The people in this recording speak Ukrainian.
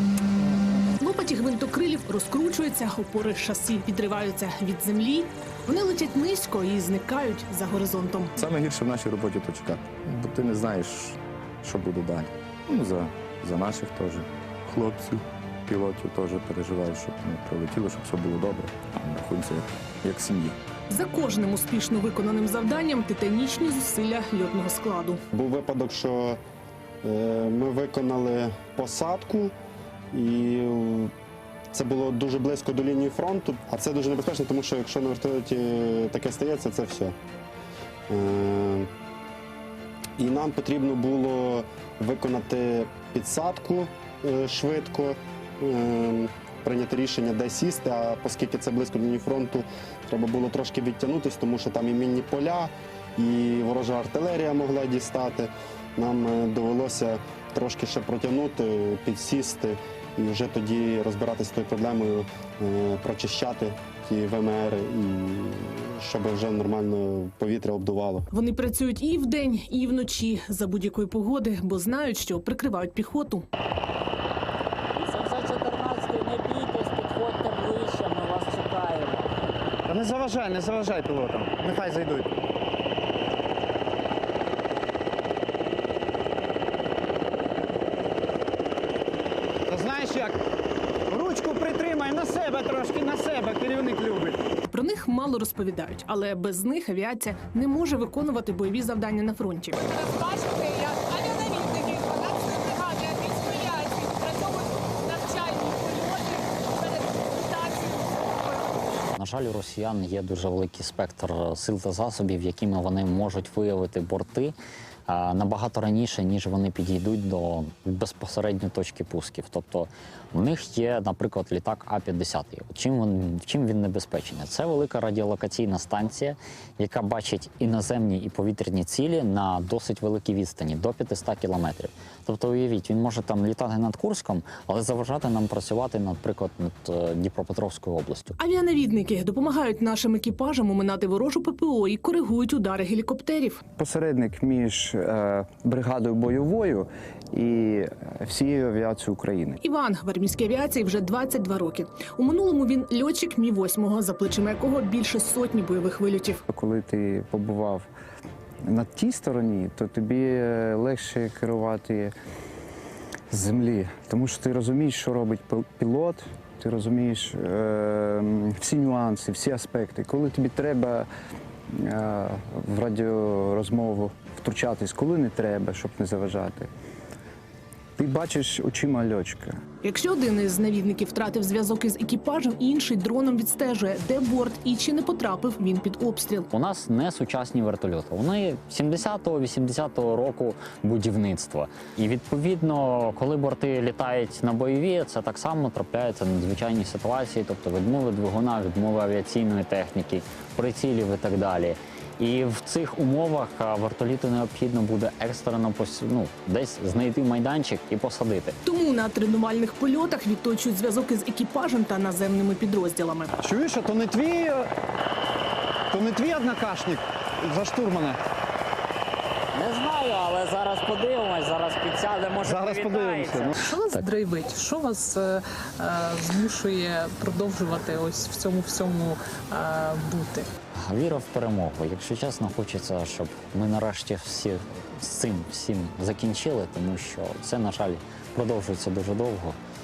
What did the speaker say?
Лопаті гвинтокрилів розкручуються, опори шасі відриваються від землі. Вони летять низько і зникають за горизонтом. Саме гірше в нашій роботі то чекати, бо ти не знаєш, що буде далі. Ну, за, за наших теж хлопців, пілотів теж переживаєш, щоб ми прилетіли, щоб все було добре. Рахуємося як, як сім'ї. За кожним успішно виконаним завданням титанічні зусилля льотного складу. Був випадок, що е, ми виконали посадку, і е, це було дуже близько до лінії фронту. А це дуже небезпечно, тому що якщо на вертольоті таке стається, це все. Е, і нам потрібно було виконати підсадку е, швидко, е, прийняти рішення, де сісти. А оскільки це близько лінії фронту, треба було трошки відтягнутися, тому що там і мінні поля, і ворожа артилерія могла дістати. Нам е, довелося трошки ще протягнути, підсісти і вже тоді розбиратися з тою проблемою, е, прочищати ті ВМР, щоб вже нормально повітря обдувало. Вони працюють і вдень, і вночі за будь-якої погоди, бо знають, що прикривають піхоту. 714 не бійтесь, підходьте ближче, ми вас чекаємо. Та не заважай, не заважай пілотам. Нехай зайдуть. Та знаєш як? Ручку притримай на себе трошки, на себе, керівник любить. Про них мало розповідають, але без них авіація не може виконувати бойові завдання на фронті. Бачите, як авіанавідники 12 бригади армійської авіації працюють навчальні польоти перед імітацією На жаль, у росіян є дуже великий спектр сил та засобів, якими вони можуть виявити борти набагато раніше, ніж вони підійдуть до безпосередньо точки пусків. Тобто в них є, наприклад, літак А-50. Чим він, чим він небезпечний? Це велика радіолокаційна станція, яка бачить і наземні, і повітряні цілі на досить великій відстані до 500 кілометрів. Тобто, уявіть, він може там літати над Курском, але заважати нам працювати, наприклад, над е, Дніпропетровською областю. Авіанавідники допомагають нашим екіпажам оминати ворожу ППО і коригують удари гелікоптерів. посередник між бригадою бойовою і е, всією авіацією України. Іван в армійській авіації вже 22 роки. У минулому він льотчик Мі 8 за плечима якого більше сотні бойових вильотів. Коли ти побував на тій стороні, то тобі е, легше керувати з землі, тому що ти розумієш, що робить пілот. Ти розумієш е, всі нюанси, всі аспекти. Коли тобі треба е, в радіорозмову втручатись, коли не треба, щоб не заважати. Ти бачиш очима льотчика. Якщо один із навідників втратив зв'язок із екіпажем, інший дроном відстежує, де борт і чи не потрапив він під обстріл. У нас не сучасні вертольоти. Вони 70-80-го року будівництва. І відповідно, коли борти літають на бойові, це так само трапляються надзвичайні ситуації, тобто відмови двигуна, відмови авіаційної техніки, прицілів і так далі. І в цих умовах вартоліту вертоліту необхідно буде екстрено пос- ну, десь знайти майданчик і посадити. Тому на тренувальних польотах відточують зв'язок із екіпажем та наземними підрозділами. Чуєш, а то не твій. е, То не твій однокашник за штурмана. Знаю, але зараз подивимось, зараз підсяде, може Зараз подивимося. Ну, Що вас драйвить? Що вас е, е, змушує продовжувати ось в цьому всьому е, бути? Віра в перемогу. Якщо чесно, хочеться, щоб ми нарешті всі з цим всім закінчили, тому що це, на жаль, продовжується дуже довго.